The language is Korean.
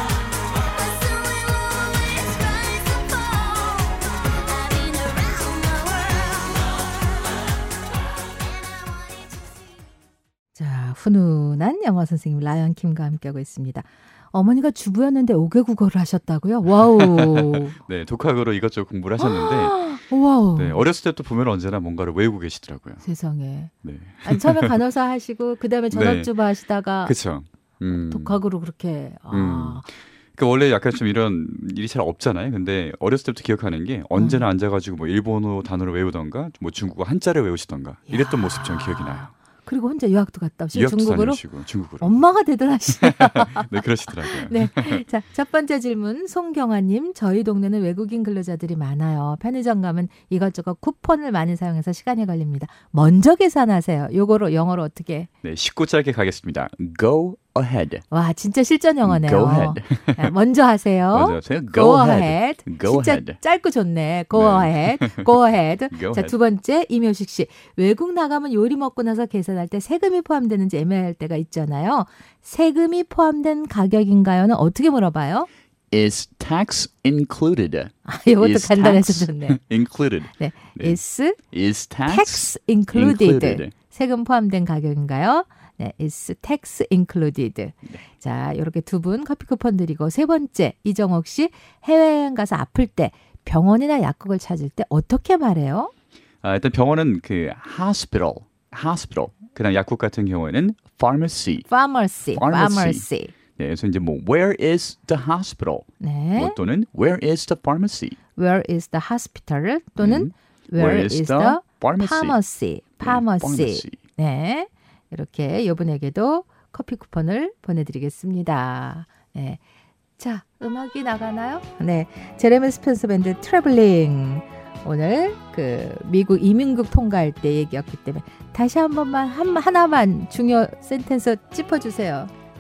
I've been around the world, and I wanted to see. 자, 훈훈한 영어 선생님 라이언 킴과 함께하고 있습니다. 어머니가 주부였는데 5개 국어를 하셨다고요? 와우. 네, 독학으로 이것저것 공부를 아. 하셨는데 와우. 네, 어렸을 때 또 보면 언제나 뭔가를 외우고 계시더라고요. 세상에. 네. 아니, 처음에 간호사 아. 하시고 그다음에 전업주부 하시다가 그쵸 음. 독학으로 그렇게 아. 음. 그 원래 약간 좀 이런 일이 잘 없잖아요. 근데 어렸을 때부터 기억하는 게 네. 언제나 앉아가지고 뭐 일본어 단어를 외우던가 뭐 중국어 한자를 외우시던가 이랬던 모습 전 기억이 나요. 그리고 혼자 유학도 갔다 오시고 유학도 아, 중국으로 다니시고 중국으로. 엄마가 대단하시네. 네 그러시더라고요. 네. 자, 첫 번째 질문 송경아님. 저희 동네는 외국인 근로자들이 많아요. 편의점 가면 이것저것 쿠폰을 많이 사용해서 시간이 걸립니다. 먼저 계산하세요. 요거로 영어로 어떻게? 네 쉽고 짧게 가겠습니다. Go ahead. 와, 진짜 실전 영어네요. Go ahead. 야, 먼저 하세요. 먼저 하세요. 그, Go Go ahead. ahead. Go 진짜 ahead. 짧고 좋네. Go 네. ahead. Go ahead. Go 자, ahead. 두 번째 임효식 씨. 외국 나가면 요리 먹고 나서 계산할 때 세금이 포함되는지 애매할 때가 있잖아요. 세금이 포함된 가격인가요는 어떻게 물어봐요? Is tax included? 아, 이것도 Is 간단해서 tax 좋네. included. 네. 네. is Is tax? tax included. included. 세금 포함된 가격인가요? 네, is tax included. 자, 이렇게 두 분 커피 쿠폰 드리고 세 번째 이정옥 씨 해외여행 가서 아플 때 병원이나 약국을 찾을 때 어떻게 말해요? 아, 일단 병원은 그 Hospital. Hospital. 그다음 약국 같은 경우에는 Pharmacy. pharmacy, Pharmacy. pharmacy. 네, 그래서 이제 뭐 Where is the hospital? 네, 뭐 또는 Where is the pharmacy? where is the hospital 또는 음. where is the pharmacy, pharmacy. pharmacy. 네, 이렇게 여분에게도 커피 쿠폰을 보내드리겠습니다. 네, 자 음악이 나가나요? 네, 제레미 스펜스 밴드 트래블링. 오늘 그 미국 이민국 통과할 때 얘기였기 때문에 다시 한 번만 한 하나만 중요 센텐스 짚어주세요.